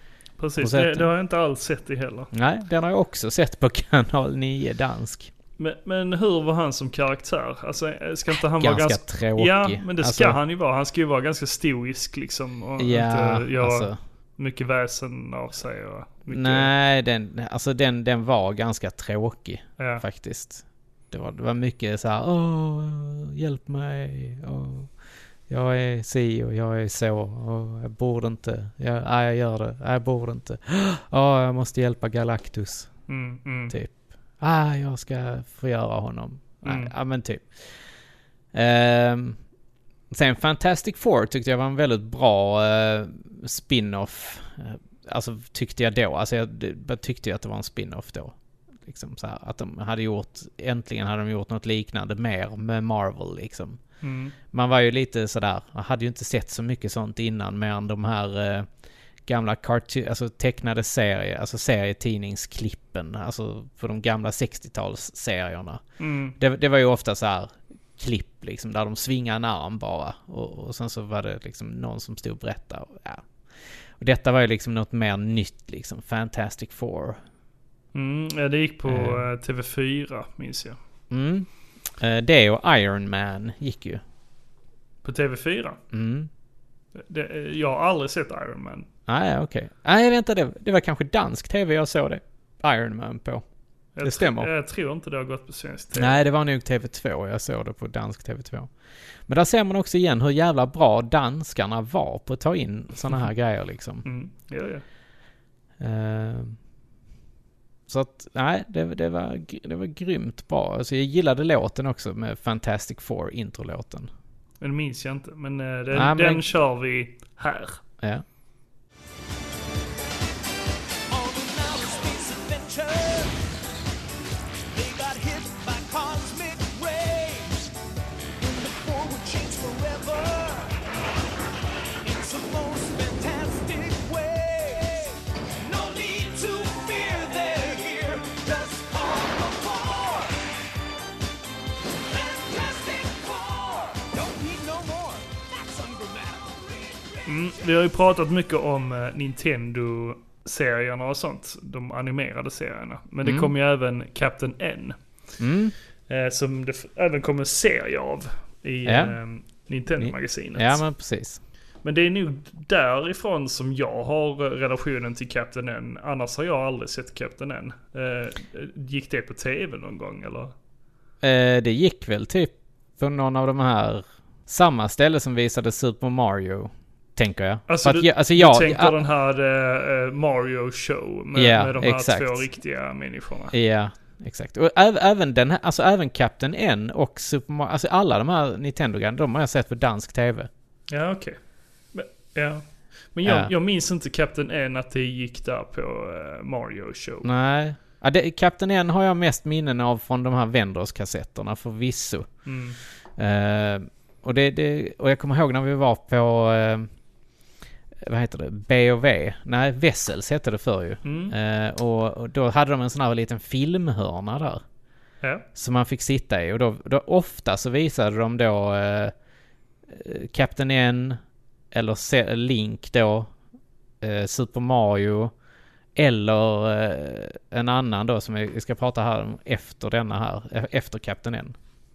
Har du Precis, sett det, den? det har jag inte alls sett det heller. Nej, den har jag också sett på kanal 9 dansk. Men, men hur var han som karaktär? Alltså, ska inte han vara Ganska ganska... tråkig. Ja, men det ska Alltså, han ju vara. Han ska ju vara ganska stoisk liksom. Och Ja, inte göra alltså. mycket väsen av sig. Och mycket, Nej, den, alltså den, den var ganska tråkig Ja. Mm, faktiskt. Det var, det var mycket så här, åh, hjälp mig, åh, jag är si och jag är så, åh, jag borde inte, jag, nej, jag gör det, nej, jag borde inte, åh, jag måste hjälpa Galactus, Mm, mm. typ. Ah, jag ska förgöra honom. Nej, Mm. Ja, men typ. Ehm, sen Fantastic Four tyckte jag var en väldigt bra eh, spin-off. Eh, Alltså tyckte jag då. Alltså jag, det- jag tyckte ju att det var en spin-off då. Liksom så här, att de hade gjort, äntligen hade de gjort något liknande mer med Marvel liksom. Mm. Man var ju lite sådär, jag hade ju inte sett så mycket sånt innan mer än de här eh, gamla cartoon, alltså tecknade serier, alltså serietidningsklippen, alltså på de gamla 60-talsserierna. Mm. Det, det var ju ofta så här klipp liksom, där de svingar en arm bara. Och, och sen så var det liksom någon som stod och berättade. Och, ja. och detta var ju liksom något mer nytt liksom, Fantastic Four. Mm, ja, det gick på Eh. eh, TV4 minns jag. Mm. Eh, Det och Iron Man gick ju. På TV4? Mm. Det, eh, jag har aldrig sett Iron Man. Nej, okej. Nej, vänta, det, det var kanske dansk tv jag såg det. Iron Man på. Jag Det stämmer. tr- Jag tror inte det har gått på svensk TV. Nej, det var nog TV2 jag såg det på dansk TV2. Men där ser man också igen hur jävla bra danskarna var på att ta in sådana här grejer liksom. Mm, ja, ja. Eh, Så att, nej, det, det, var, gr- det var grymt bra. Alltså jag gillade låten också med Fantastic Four, introlåten. Men det minns jag inte. Men eh, den, Nej, men- den kör vi här. Ja. On an outer-space adventure, they got hit by cosmic rays. In the forward change forever. It's a most fantastic way. No need to fear they're here. Just on the floor. Fantastic Four. Don't need no more. That's ungrammatical. Mm, vi har ju pratat mycket om eh, Nintendo-serierna och sånt. De animerade serierna. Men det kom ju även Captain N. Mm. Eh, som det f- även kom en serie av i Ja. eh, Nintendo-magasinet. ja, men precis. Men det är nog därifrån som jag har eh, relationen till Captain N. Annars har jag aldrig sett Captain N. Eh, gick det på tv någon gång eller? Eh, det gick väl typ på någon av de här, samma ställe som visade Super Mario, tänker jag. Alltså, För att du, jag, alltså jag, du tänker ja, den här eh, eh, Mario show med, Ja, med de här exakt. två riktiga människorna. Ja, exakt. Och äv, även den här, alltså även Captain N och Super Mario, alltså alla de här Nintendo-grejerna, de har jag sett på dansk tv. Ja, okej. Men, ja. Men jag, Ja. jag minns inte Captain N att det gick där på eh, Mario show. Nej, Ja, det, Kapten N har jag mest minnen av från de här Vendors-kassetterna förvisso. Mm. Eh, och, det, det, och jag kommer ihåg när vi var på... Eh, vad heter det? B&V Nej, Vessels hette det förr ju. Mm. Eh, och, och då hade de en sån här liten filmhörna där. Ja. Som man fick sitta i. Och då, då ofta så visade de då eh, eh, Captain N eller Se- Link då. Eh, Super Mario. Eller eh, en annan då som vi ska prata här om efter denna här. eh, Efter Captain N.